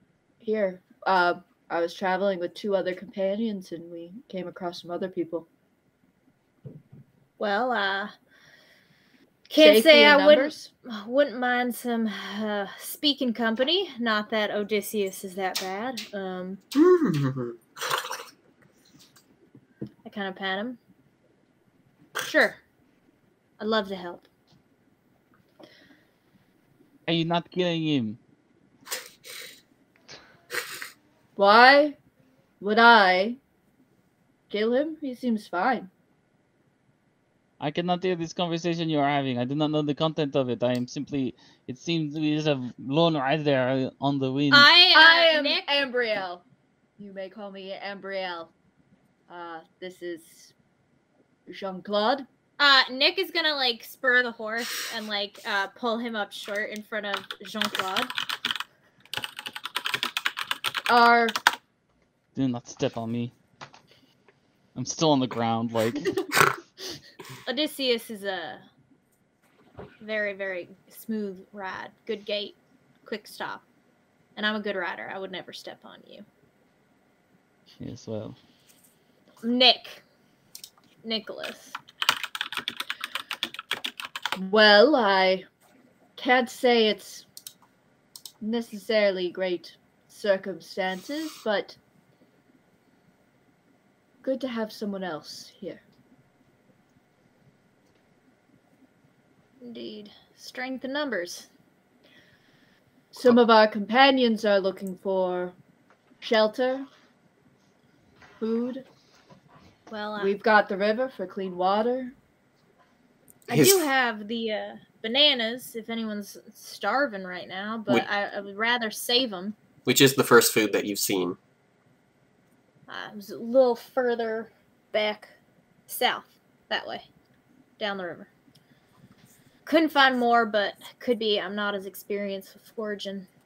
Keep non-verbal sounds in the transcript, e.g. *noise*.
here. Uh, I was traveling with two other companions and we came across some other people. Well, uh, can't Safety say in I wouldn't wouldn't mind some uh, speaking company. Not that Odysseus is that bad. Um, *laughs* I kind of pat him. Sure, I'd love to help. Are you not killing him? Why would I kill him? He seems fine. I cannot hear this conversation you are having. I do not know the content of it. I am simply. It seems we just have blown lone there on the wind. I, uh, I am Nick. Ambrielle. You may call me Ambrielle. Uh, this is Jean Claude. Uh, Nick is gonna like spur the horse and like uh, pull him up short in front of Jean Claude. Our Do not step on me. I'm still on the ground, like. *laughs* Odysseus is a very, very smooth ride. Good gait, quick stop. And I'm a good rider. I would never step on you. yes, well. Nick. Nicholas. Well, I can't say it's necessarily great circumstances, but good to have someone else here. Indeed. Strength in numbers. Some of our companions are looking for shelter, food. Well, uh, We've got the river for clean water. I His- do have the uh, bananas if anyone's starving right now, but Would- I, I would rather save them. Which is the first food that you've seen. Uh, it was a little further back south, that way, down the river. Couldn't find more, but could be I'm not as experienced with foraging.